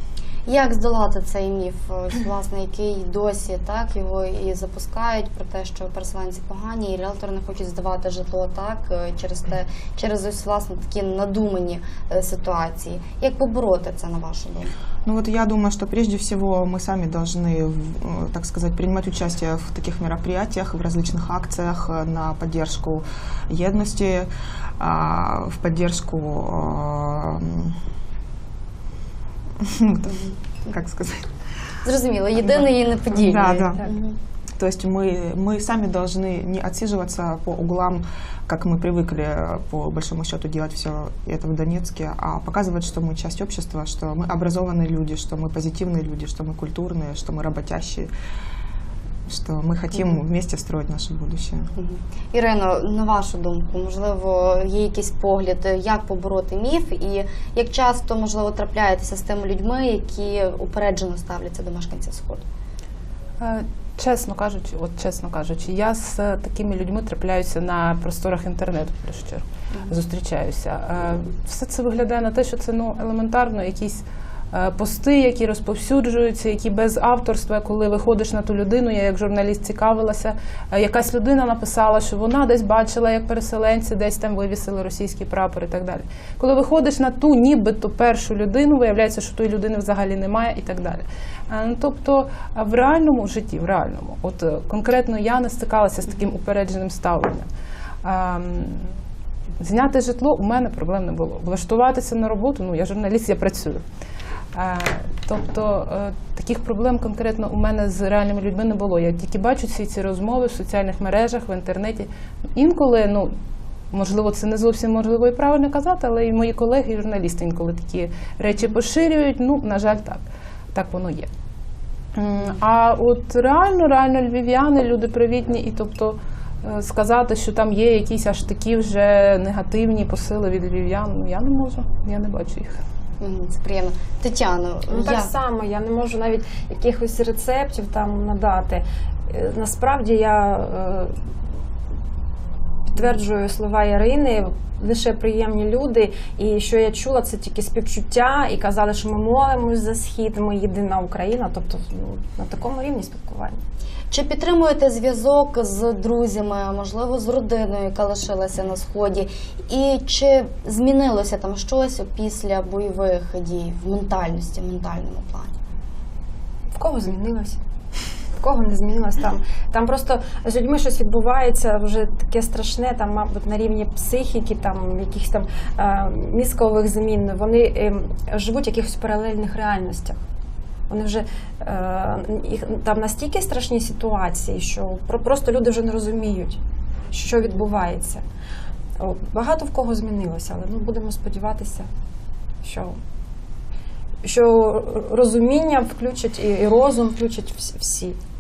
Як здолати цей міф, е, власне, який досі так його і запускають про те, що переселенці погані, і ріалтори не хочуть здавати житло так е, через те, через ось власне такі надумані е, ситуації. Як побороти це на вашу думку? Ну вот я думаю, что прежде всего мы сами должны, так сказать, принимать участие в таких мероприятиях, в различных акциях на поддержку едности, в поддержку Ну, как сказать. Зрозуміло, єдине і неподільне. Да, да. То есть мы, мы сами должны не отсиживаться по углам, как мы привыкли э, по большому счету делать все это в Донецке, а показывать, что мы часть общества, что мы образованные люди, что мы позитивные люди, что мы культурные, что мы работящие что мы хотим вместе строить наше будущее. Ірино, на вашу думку, можливо, є якийсь погляд, як побороти міф, і як часто можливо трапляєтеся з тими людьми, які упереджено ставляться до мешканців сходу? Е, Чесно кажучи, от чесно кажучи, я з такими людьми трапляюся на просторах інтернету, чергу, зустрічаюся. Е, Все це виглядає на те, що це ну елементарно якісь пости, які розповсюджуються, які без авторства, коли виходиш на ту людину, я як журналіст цікавилася. е, Якась людина написала, що вона десь бачила, як переселенці десь там вивісили російський прапор і так далі. Коли виходиш на ту, нібито першу людину, виявляється, що тої людини взагалі немає і так далі. Е, Ну, тобто е, в реальному житті, в реальному, от е, конкретно я не стикалася з таким упередженим ставленням. Ем, Зняти житло у мене проблем не було. Влаштуватися на роботу, ну я журналіст, я працюю. Тобто е, таких проблем конкретно у мене з реальними людьми не було. Я тільки бачу всі ці розмови в соціальних мережах, в інтернеті. Інколи, ну можливо, це не зовсім можливо і правильно казати, але і мої колеги, і журналісти інколи такі речі поширюють. Ну, на жаль, так. Так воно є. А от реально, реально львів'яни, люди привітні, і тобто е, сказати, що там є якісь аж такі вже негативні посили від львів'ян, ну я не можу, я не бачу їх. Мгм, Це приємно. Тетяно, Ну, так само, я не можу навіть якихось рецептів там надати. Е, Насправді я е, підтверджую слова Ірини. Лише приємні люди, і що я чула, це тільки співчуття, і казали, що ми молимось за схід, ми єдина Україна. Тобто ну, на такому рівні спілкування. Чи підтримуєте зв'язок з друзями, можливо, з родиною, яка лишилася на сході? І чи змінилося там щось після бойових дій в ментальності, в ментальному плані? В кого змінилось? В кого не змінилось там? Там просто з людьми щось відбувається вже таке страшне, там, мабуть, на рівні психіки, там якихось там е, мізкових змін. Вони е, живуть в якихось паралельних реальностях. Вони вже е, їх там настільки страшні ситуації, що просто люди вже не розуміють, що відбувається. Багато в кого змінилося, але ну, будемо сподіватися, що що розуміння включать і розум включать всі.